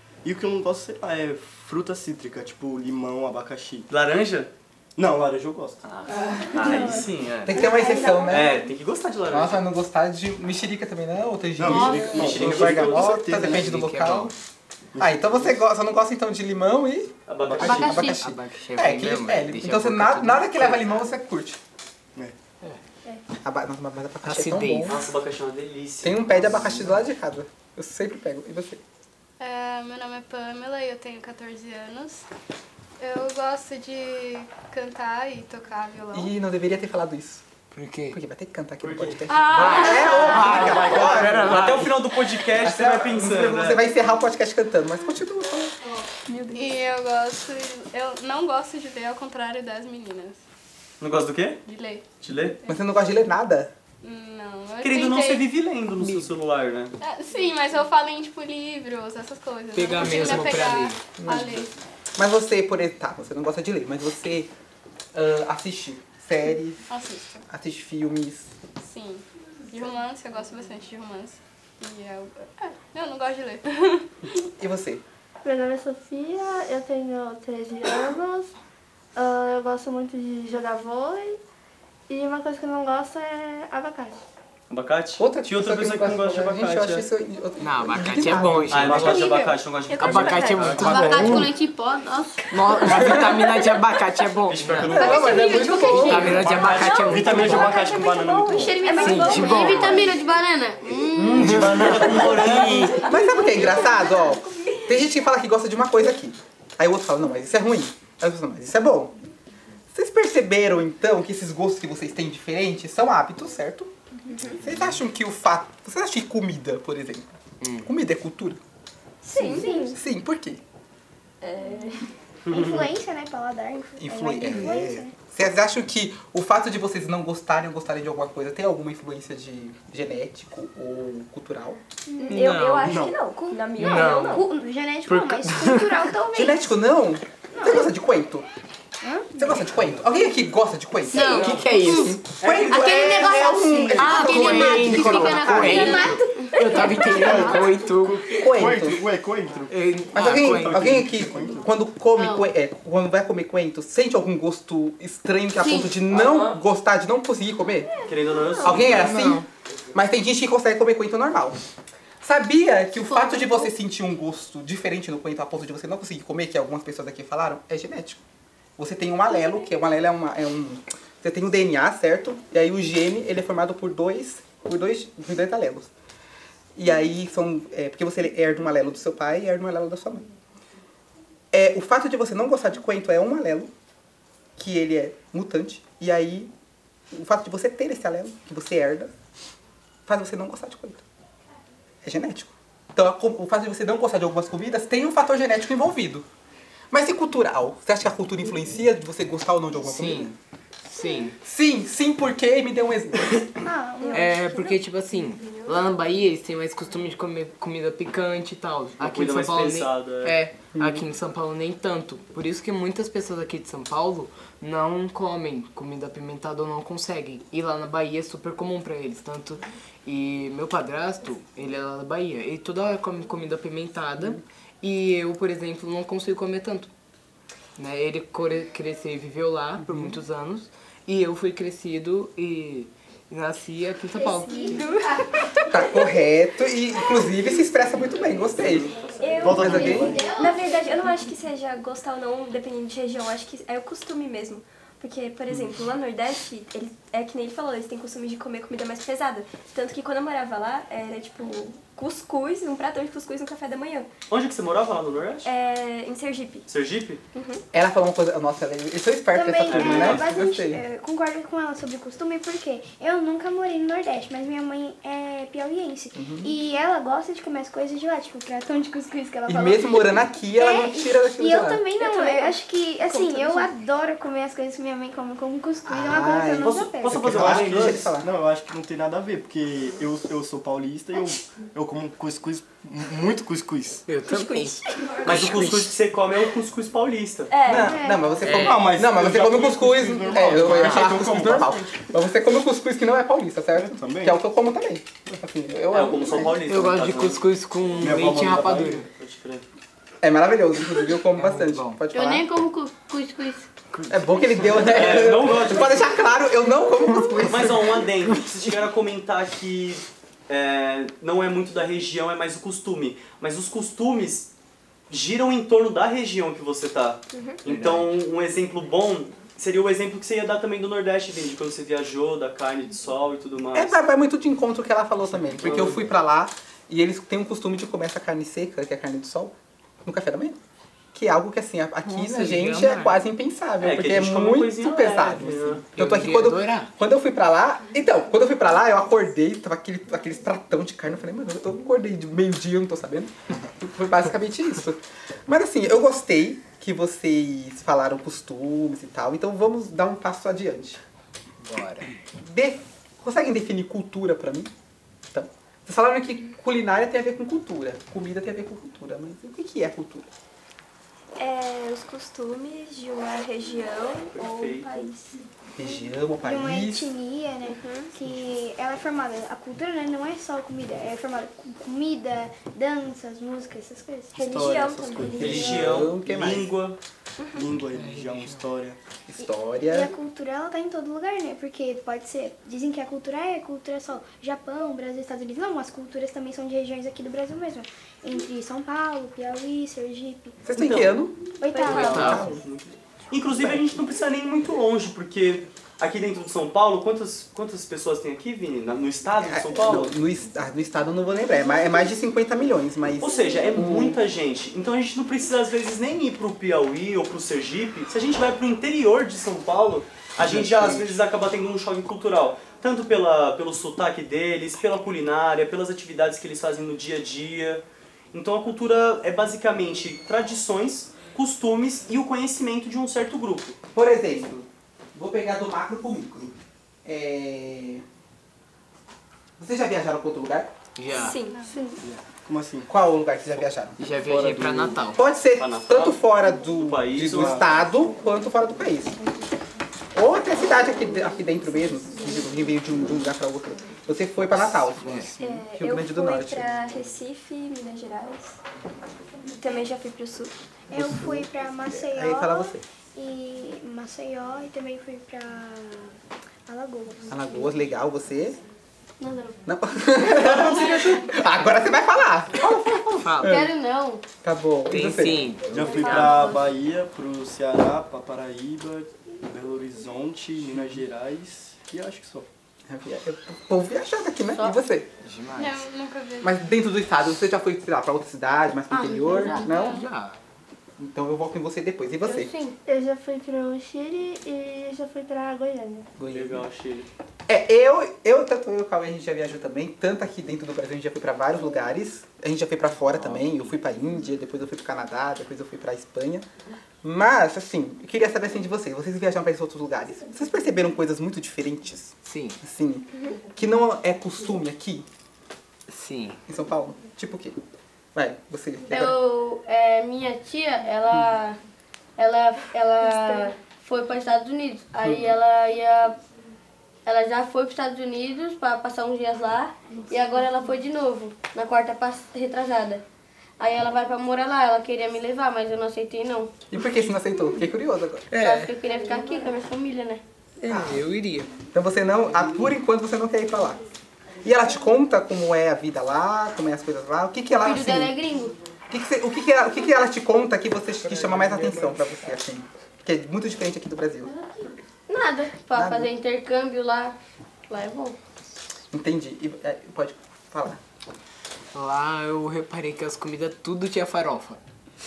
E o que eu não gosto, sei lá, é fruta cítrica, tipo limão, abacaxi. Laranja? Não, laranja eu gosto. Ah. Aí sim, é. Tem que ter uma exceção, né? É, tem que gostar de laranja. Nossa, mas não gostar de mexerica também, né? Outra gente. Não, mexerica- mexerica vai eu gosto, com garota, certeza, depende do mexerica é local. bom. ah, então você go- só não gosta então de limão e Abacaxi. Abacaxi. abacaxi. Abacaxi é É, bom que, mesmo, é, é, deixa então a você boca na- toda assim. nada que leva limão você curte. É. Aba nossa, mas abacaxi é tão Acidez. bom. Nossa, abacaxi é uma delícia. Tem um pé de abacaxi do lado de casa. Eu sempre pego. E você? Ah, meu nome é Pamela e eu tenho 14 anos. Eu gosto de cantar e tocar violão. Ih, não deveria ter falado isso. Por quê? Porque vai ter que cantar aqui no Por quê? podcast. Pera lá. Até o final do podcast você vai pensando, É, Você né? vai encerrar o podcast cantando, mas continua. falando. E eu gosto, eu não gosto de ler ao contrário das meninas. Não gosta do quê? De ler. De ler? Mas você não gosta de ler nada? Não, eu Querendo ou não, você tentei- vive lendo no seu celular, né? Ah, Sim, mas eu falo em tipo livros, essas coisas. Pegar eu não consigo mesmo me pra apegar ler. A ler. Mas você, por exemplo, tá, você não gosta de ler, mas você ah, assiste séries, Assisto. assiste filmes. Sim. De romance, eu gosto bastante de romance. E eu. Ah, eu não gosto de Tá ler. E você? Meu nome é Sofia, eu tenho 13 anos, ah, eu gosto muito de jogar vôlei e uma coisa que eu não gosto é abacaxi. Abacate? Outra Tinha outra pessoa que não gosta de Gente, eu acho abacate. é. isso eu- Não, abacaxi é indignado. bom, gente. Ah, eu não gosto de horrível. abacate, não gosto de Eu abacate. gosto Abacate de é muito Abacate com bom. leite em pó, nossa. Nossa, a vitamina de abacate é bom. Não, mas é muito bom. Vitamina de abacate é muito Vitamina de então, abacate com banana é muito O bom. cheiro é muito bom. de E bom. vitamina de banana? Hum, De banana com morango. Mas sabe o que é engraçado, ó? Tem gente que fala que gosta de uma coisa aqui. Aí o outro fala, não, mas isso é ruim. Aí o outro fala, não, mas isso é bom. Vocês perceberam então que esses gostos que vocês têm diferentes são hábitos, certo? Vocês acham que o fato. Vocês acham que comida, por exemplo? Hum. Comida é cultura? Sim. Sim, por quê? Influência, né? Paladar. influ- Influi- é, influência. né? é. Vocês acham que o fato de vocês não gostarem ou gostarem de alguma coisa tem alguma influência de genético ou cultural? Eu, eu acho não. que não. Na minha Não. opinião, não. Cu- Genético não, mas cultural talvez. Genético não? Você gosta de coento? Você gosta de coento? Alguém aqui gosta de coento? Não. O que, que é isso? Coento Aquele é- negócio é um- assim. Ah, aquele coentro, mato que fica na coentro. cozinha. Eu tava entendendo coito. Coentro. Coentro, ué, coentro. Eh, Mas ah, alguém, coentro. alguém aqui, quando come Não. coe- é, quando vai comer coentro, sente algum gosto estranho que é a Sim. ponto de não gostar, de não conseguir comer? Querendo ou não, eu sou. Alguém é assim? Mas tem gente que consegue comer coentro normal. Sabia que o fato de você sentir um gosto diferente no coentro a ponto de você não conseguir comer, que algumas pessoas aqui falaram, é genético. Você tem um alelo, que um alelo é, uma- é um... Você tem o DNA, certo? E aí o gene, ele é formado por dois, por dois, por dois alelos. E aí são... é, porque você herda um alelo do seu pai e herda um alelo da sua mãe. É, o fato de você não gostar de coentro é um alelo, que ele é mutante. E aí o fato de você ter esse alelo, que você herda, faz você não gostar de comida. É genético. Então, a co- o fato de você não gostar de algumas comidas tem um fator genético envolvido. Mas e cultural? Você acha que a cultura influencia de você gostar ou não de alguma comida? Sim. Sim. Sim, sim, porque me dê um exemplo. Ah, um- É, porque, tipo assim, lá na Bahia eles têm mais costume de comer comida picante e tal. Aqui comida em São mais Paulo. nem- pensada, é, aqui em São Paulo nem tanto. Por isso que muitas pessoas aqui de São Paulo não comem comida apimentada ou não conseguem. E lá na Bahia é super comum pra eles. Tanto. E meu padrasto, ele é lá da Bahia. Ele toda hora come comida apimentada. E eu, por exemplo, não consigo comer tanto né? Ele core- cresceu e viveu lá por muitos anos. E eu fui crescido e nasci aqui em São Paulo. Tá correto e, inclusive, se expressa muito bem. Gostei. Volta Mais aqui. alguém? Na verdade, eu não acho que seja gostar ou não, dependendo de região. Eu acho que é o costume mesmo. Porque, por exemplo, lá no Nordeste, eles, é que nem ele falou, eles têm costume de comer comida mais pesada. Tanto que quando eu morava lá, era tipo cuscuz, um pratão de cuscuz no café da manhã. Onde que você morava lá no Nordeste? É, em Sergipe. Sergipe? Ela falou uma coisa... Nossa, ela- é, eu sou esperta Também, nessa coisa, é, né? basicamente, Gostei. é, concordo com ela sobre costume, porque eu nunca morei no Nordeste, mas minha mãe é piauiense. Uhum. E ela gosta de comer as coisas de lá, tipo, o cratão de cuscuz que ela E falou. mesmo morando aqui, ela não tira e, daquilo e de eu lá. também não, eu, também não. acho que, assim, Como eu todos adoro comer as coisas que minha mãe come, como cuscuz, é uma coisa que eu Ai, não posso- sou péssima. posso fazer Eu uma acho Vai, que, deixa ele falar. não, eu acho que não tem nada a ver, porque eu, eu sou paulista e eu, eu como cuscuz, muito cuscuz. Eu também. Mas o cuscuz que você come é o cuscuz paulista. É, Não, não, mas você come. Não, mas não, mas eu você já come o comi cuscuz. cuscuz normal, é, eu de ia qualquer falar jeito eu cuscuz como normal. Mas você come o cuscuz que não é paulista, certo? Eu também. Que é o que eu como também. Assim, eu É, amo eu como São também. Paulista. no Eu gosto de caso, né? cuscuz com Minha avó leite mora e na rapadura. Bahia. Pode crer. É maravilhoso, inclusive eu como É muito bastante. bom. Pode falar. Eu nem como cu- cuscuz. É bom que ele deu, né? É, eu não gosto. Pra deixar claro, eu não como cuscuz. Mas ó, um adendo, vocês chegaram a comentar que é, não é muito da região, é mais o costume. Mas os costumes giram em torno da região que você tá. Então, um exemplo bom seria o exemplo que você ia dar também do Nordeste, Vini, de quando você viajou, da carne de sol e tudo É, mais. vai vai muito de encontro que ela falou também. Porque eu fui pra lá e eles têm um costume de comer essa carne seca, que é a carne do sol, no café da manhã. Que é algo que, assim, aqui Nossa, na gente é jamais. quase impensável, É, que porque a é gente come uma muito coisinha pesado. leve, né? assim. Eu tô aqui Eu quando, ia adorar. quando eu fui pra lá. Então, quando eu fui pra lá, eu acordei, tava aquele, aqueles pratão de carne. Eu falei, mano, eu tô, acordei de meio-dia, eu não tô sabendo. Foi basicamente isso. Mas assim, eu gostei que vocês falaram costumes e tal, então vamos dar um passo adiante. Bora. De- Conseguem definir cultura pra mim? Então, vocês falaram que culinária tem a ver com cultura, comida tem a ver com cultura, mas o que que é cultura? é, os costumes de uma região ou um Perfeito. país. Região, de uma país. etnia, né? Uhum. Que ela é formada, a cultura né, não é só comida, é formada com comida, danças, música, essas coisas. História, Religião essas também. coisas. Religião, O que mais? língua. Língua, religião, história. E a História. cultura, ela tá em todo lugar, né? Porque pode ser, dizem que a cultura é cultura só Japão, Brasil, Estados Unidos. Não, as culturas também são de regiões aqui do Brasil mesmo. Entre São Paulo, Piauí, Sergipe. Vocês têm que ano? Oitava. Tá. Inclusive, a gente não precisa nem ir muito longe, porque Aqui dentro de São Paulo, quantas, quantas pessoas tem aqui, Vini? Na- No estado É, de São Paulo? No, no es- ah, no estado eu não vou lembrar, é mais, é mais de 50 milhões, mas. Ou seja, é muita gente. Então a gente não precisa, às vezes, nem ir pro Piauí ou pro Sergipe. Se a gente vai pro interior de São Paulo, a gente já, às vezes, acaba tendo um choque cultural. Tanto pela, pelo sotaque deles, pela culinária, pelas atividades que eles fazem no dia a dia. Então a cultura é basicamente tradições, costumes e o conhecimento de um certo grupo. Por exemplo, vou pegar do macro pro micro. É... Vocês já viajaram pra outro lugar? Já. Sim. Como assim? Qual o lugar que vocês já viajaram? Já viajei pra Natal. Pode ser Pra Natal? tanto fora do, Do país de- do ou lá? estado quanto fora do país. Ou até cidade aqui, de- aqui dentro mesmo, que veio de um, de um lugar pra outro. Você foi pra Natal. É, Rio eu Grande fui do Norte. pra Recife, Minas Gerais. E também já fui pro Sul. Eu fui pra Maceió. Aí fala você. E Maceió e também fui pra Alagoas. né? Alagoas, legal, você. Não, não. Não. Agora você vai falar. Fala. Quero não. Tá bom. E Tem você? sim. Já fui pra Bahia, pro Ceará, pra Paraíba, Belo Horizonte, Minas Gerais e acho que só. É, O povo viajando aqui, né? E você? Demais. Não, nunca vi. Mas dentro do estado, você já foi, sei lá, pra outra cidade, mais pro Ah, interior? já. Não? Já. Então eu volto em você depois. E Eu você? sim. Eu já fui pro Chile e já fui pra Goiânia. Legal, achei. É, eu, eu, tanto eu e o Cauê, a gente já viajou também, tanto aqui dentro do Brasil, a gente já foi pra vários lugares, a gente já foi pra fora também, eu fui pra Índia, depois eu fui pro Canadá, depois eu fui pra Espanha. Mas, assim, eu queria saber assim de vocês, vocês viajaram pra esses outros lugares, vocês perceberam coisas muito diferentes, Sim. assim, que não é costume aqui Sim. em São Paulo? Tipo o quê? Vai, você. Eu, é, minha tia, ela, ela, ela foi para os Estados Unidos. Aí ela ia, ela já foi para os Estados Unidos para passar uns dias lá e agora ela foi de novo na quarta pass- retrasada. Aí ela vai para morar lá. Ela queria me levar, mas eu não aceitei não. E por que você não aceitou? Fiquei curioso agora. Eu É. acho que eu queria ficar aqui com a minha família, né? eu iria. Então você não, ah, por enquanto você não quer ir pra lá. E ela te conta como é a vida lá, como é as coisas lá, o que que O ela, filho dela é assim, gringo. O que, que você- o que, que ela, o que que ela te conta que você que chama mais atenção pra você, assim? Que é muito diferente aqui do Brasil. Nada. Para Nada. fazer intercâmbio lá, lá é bom. Entendi. E, é, pode falar. Lá eu reparei que as comidas tudo tinha farofa.